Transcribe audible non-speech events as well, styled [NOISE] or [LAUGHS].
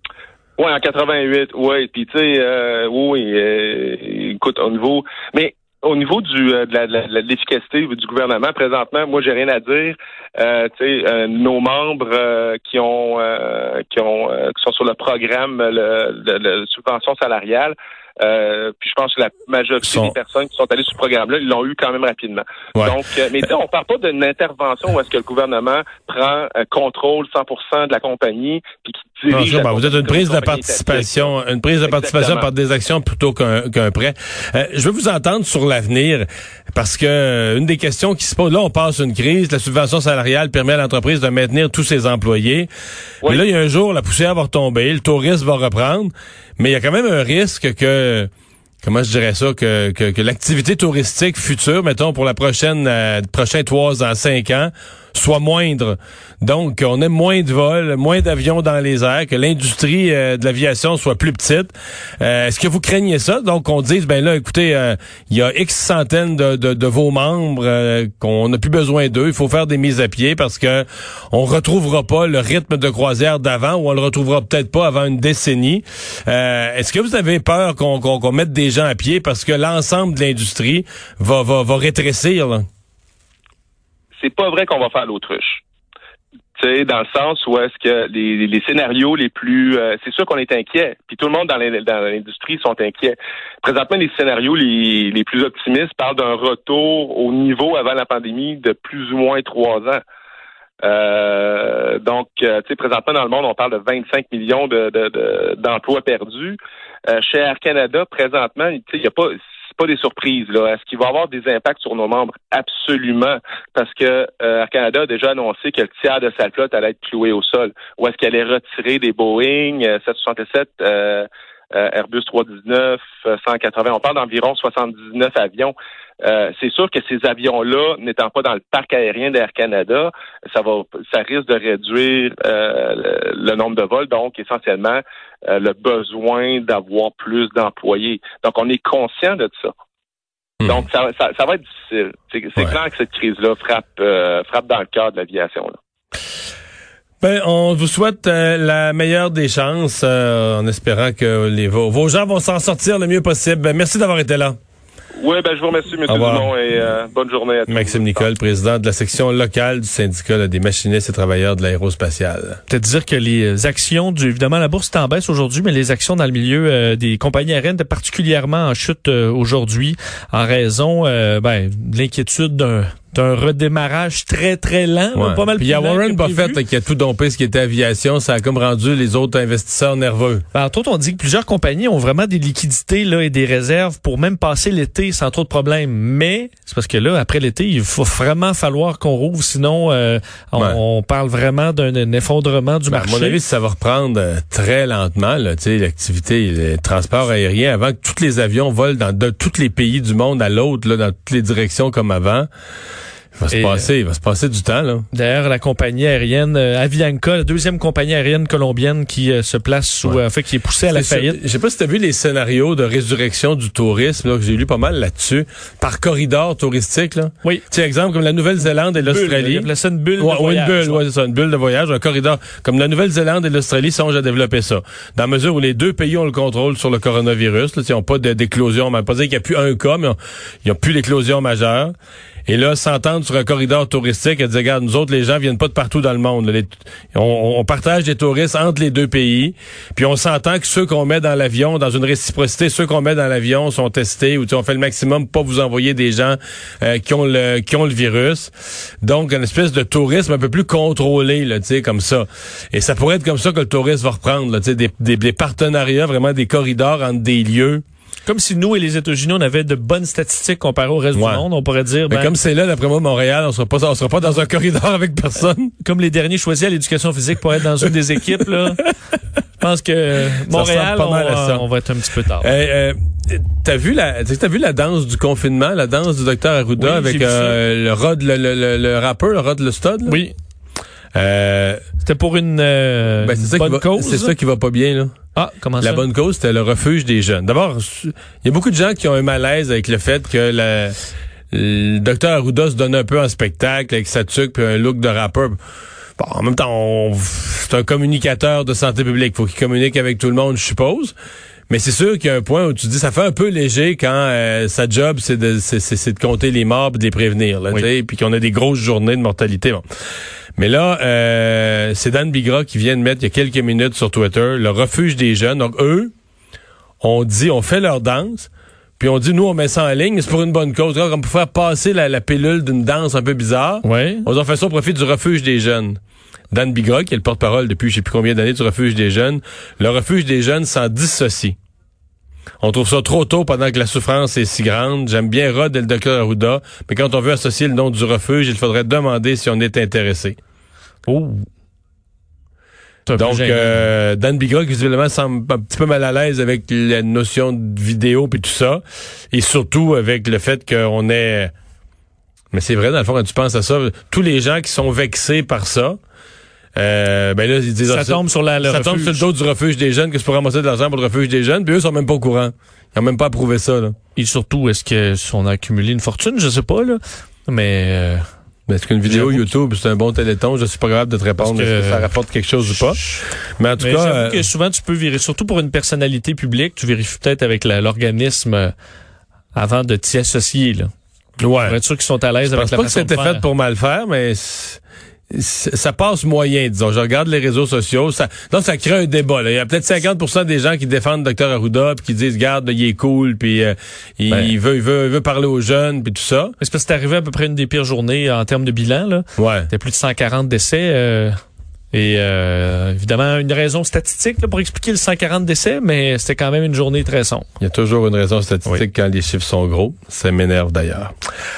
Oui, en 88, oui. Puis tu sais, oui, écoute, au niveau, mais au niveau du euh, de l'efficacité du gouvernement, présentement, moi j'ai rien à dire. Euh, euh nos membres qui ont qui ont qui sont sur le programme de subvention salariale, euh, puis je pense que la majorité des personnes qui sont allées sur ce programme-là, ils l'ont eu quand même rapidement. Donc, euh, mais on parle pas d'une intervention où est-ce que le gouvernement prend euh, contrôle 100% de la compagnie puis qui dirige. Non, vous êtes une prise de participation, une prise de participation par des actions plutôt qu'un prêt. je veux vous entendre sur l'avenir parce que une des questions qui se pose, là, on passe une crise, la subvention salariale permet à l'entreprise de maintenir tous ses employés. Mais là, il y a un jour, la poussière va retomber, le tourisme va reprendre, mais il y a quand même un risque que comment je dirais ça, que, que, l'activité touristique future, mettons, pour la prochaine, euh, prochain trois ans, cinq ans, soit moindre. Donc, on ait moins de vols, moins d'avions dans les airs, que l'industrie euh, de l'aviation soit plus petite. Euh, est-ce que vous craignez ça? Donc, on dise, ben là, écoutez, euh, il y a X centaines de, de, vos membres qu'on n'a plus besoin d'eux. Il faut faire des mises à pied parce que on retrouvera pas le rythme de croisière d'avant ou on le retrouvera peut-être pas avant une décennie. Est-ce que vous avez peur qu'on mette des gens à pied parce que l'ensemble de l'industrie va, va, va rétrécir? C'est pas vrai qu'on va faire l'autruche. sais, dans le sens où est-ce que les, scénarios les plus... Euh, c'est sûr qu'on est inquiet, puis tout le monde dans l'industrie sont inquiets. Présentement, les scénarios les, plus optimistes parlent d'un retour au niveau avant la pandémie de plus ou moins trois ans. Euh, donc, euh, tu sais, présentement dans le monde, on parle de 25 millions d'emplois perdus. chez Air Canada, présentement, il n'y a pas pas des surprises. Est-ce qu'il va avoir des impacts sur nos membres? Absolument. Parce que euh, Air Canada a déjà annoncé que le tiers de sa flotte allait être cloué au sol. Ou est-ce qu'elle est retirée des Boeing 767, euh, euh, Airbus 319, 180? On parle d'environ 79 avions. Euh, c'est sûr que ces avions-là, n'étant pas dans le parc aérien d'Air Canada, ça va, ça risque de réduire euh, le, le nombre de vols, donc essentiellement euh, le besoin d'avoir plus d'employés. Donc, on est conscient de ça. Hmm. Donc, ça, ça, ça va être difficile. C'est Ouais. clair que cette crise-là frappe, euh, frappe dans le cœur de l'aviation. là. Ben, on vous souhaite euh, la meilleure des chances euh, en espérant que les, vos, vos gens vont s'en sortir le mieux possible. Ben, merci d'avoir été là. Oui, ben, je vous remercie, M. Dumont, et euh, bonne journée à tous. Maxime Nicole, président de la section locale du syndicat là, des machinistes et travailleurs de l'aérospatiale. Peut-être dire que les actions, du, évidemment, la bourse est en baisse aujourd'hui, mais les actions dans le milieu euh, des compagnies aériennes étaient particulièrement en chute euh, aujourd'hui en raison euh, ben, de l'inquiétude d'un d'un redémarrage très, très lent. Ouais. Pas mal Puis il y a Warren. Buffett là, qui a tout dompé ce qui était aviation. Ça a comme rendu les autres investisseurs nerveux. Ben, entre autres, on dit que plusieurs compagnies ont vraiment des liquidités là, et des réserves pour même passer l'été sans trop de problèmes. Mais c'est parce que là, après l'été, il faut vraiment falloir qu'on rouvre, sinon euh, on, Ouais. on parle vraiment d'un un effondrement du Ben, à marché. mon avis, ça va reprendre euh, très lentement, là, tu sais, l'activité, le transport aérien, avant que tous les avions volent dans de, tous les pays du monde à l'autre, là, dans toutes les directions comme avant. Il va se passer, il va se passer du temps, là. D'ailleurs, la compagnie aérienne euh, Avianca, la deuxième compagnie aérienne colombienne qui euh, se place sous, Ouais. euh, fait, qui est poussée à la faillite. Je sais pas si tu as vu les scénarios de résurrection du tourisme, là, que j'ai lu pas mal là-dessus, par corridor touristique, là. Oui. Tu exemple, comme la Nouvelle-Zélande et l'Australie. Il appelait ça une bulle de Ouais, voyage, une bulle, ouais. c'est ça, une bulle de voyage, un corridor. Comme la Nouvelle-Zélande et l'Australie songent à développer ça. Dans la mesure où les deux pays ont le contrôle sur le coronavirus, là, ils n'ont pas d'éclosion, on va pas dire qu'il n'y a plus un cas, mais on- ils n'ont plus l'éclosion majeure. Et là, s'entendre sur un corridor touristique et dire, regarde, nous autres, les gens viennent pas de partout dans le monde. on, partage des touristes entre les deux pays. Puis on s'entend que ceux qu'on met dans l'avion, dans une réciprocité, ceux qu'on met dans l'avion sont testés ou tu on fait le maximum pour pas vous envoyer des gens euh, qui ont le virus. Donc une espèce de tourisme un peu plus contrôlé là, comme ça. Et ça pourrait être comme ça que le tourisme va reprendre là, des, des partenariats, vraiment des corridors entre des lieux. Comme si nous et les États-Unis, on avait de bonnes statistiques comparées au reste Ouais. du monde. On pourrait dire, Mais ben, comme c'est là, d'après moi, Montréal, on sera pas on sera pas dans un corridor avec personne. [LAUGHS] comme les derniers choisis à l'éducation physique pour être dans une des équipes, là, je pense que Montréal, on, va être un petit peu tard. Euh, euh, t'as vu la t'as vu la danse du confinement, la danse du docteur Arruda Oui, avec euh, le Rod le, le, le, le rappeur, le Rod le stud. là? oui, Euh, c'était pour une euh, ben, c'est ça qui bonne va cause. c'est ça qui va pas bien là. Ah, comment La ça? bonne cause, c'était le refuge des jeunes. D'abord, il y a beaucoup de gens qui ont un malaise avec le fait que la- le docteur Arruda se donne un peu en spectacle avec sa tuque puis un look de rappeur. Bon, en même temps, c'est un communicateur de santé publique. Faut qu'il communique avec tout le monde, je suppose. Mais c'est sûr qu'il y a un point où tu dis ça fait un peu léger quand euh, sa job c'est de c'est, compter les morts et de les prévenir là, Oui. puis qu'on a des grosses journées de mortalité. Bon. Mais là, euh, c'est Dan Bigra qui vient de mettre il y a quelques minutes sur Twitter le refuge des jeunes. Donc eux, on dit, on fait leur danse, puis on dit nous on met ça en ligne, c'est pour une bonne cause, comme pour faire passer la, la pilule d'une danse un peu bizarre. Ouais. On a fait ça au profit du refuge des jeunes. Dan Bigra, qui est le porte-parole depuis je sais plus combien d'années du refuge des jeunes, le refuge des jeunes s'en dissocie. On trouve ça trop tôt pendant que la souffrance est si grande. J'aime bien Rod et le docteur Arruda, mais quand on veut associer le nom du refuge, il faudrait demander si on est intéressé. Oh. Donc, euh, Dan Bigra, qui visiblement semble un petit peu mal à l'aise avec la notion de vidéo puis tout ça, et surtout avec le fait qu'on est... Mais c'est vrai, dans le fond, quand tu penses à ça, tous les gens qui sont vexés par ça, euh, ben là, ils disent... ça ah, tombe sur la, le ça tombe sur le dos du refuge des jeunes que c'est pour ramasser de l'argent pour le refuge des jeunes, puis eux sont même pas au courant. Ils ont même pas approuvé ça, là. Et surtout, est-ce que si on a accumulé une fortune? Je sais pas, là. Mais euh, Mais est-ce qu'une vidéo YouTube, c'est un bon téléthon? Je suis pas capable de te répondre que- est-ce que ça rapporte quelque chose ou pas. Mais en tout Mais cas... j'avoue euh, que souvent, tu peux vérifier, surtout pour une personnalité publique, tu vérifies peut-être avec l'organisme euh, avant de t'y associer. Là. ouais. Pour être sûr qu'ils sont à l'aise Je avec la pas que façon c'était fait pour mal faire, mais ça passe moyen, disons. Je regarde les réseaux sociaux. Ça, donc, ça crée un débat. là. Il y a peut-être 50% des gens qui défendent Dr Arruda puis qui disent, garde, il est cool, puis euh, il, Ben. il veut, il veut, il veut parler aux jeunes, puis tout ça. C'est parce que c'est arrivé à peu près une des pires journées en termes de bilan. Là. Ouais. Il y a plus de 140 décès. euh, et euh, évidemment, une raison statistique là, pour expliquer le 140 décès, mais c'était quand même une journée très sombre. Il y a toujours une raison statistique Oui. quand les chiffres sont gros. Ça m'énerve d'ailleurs.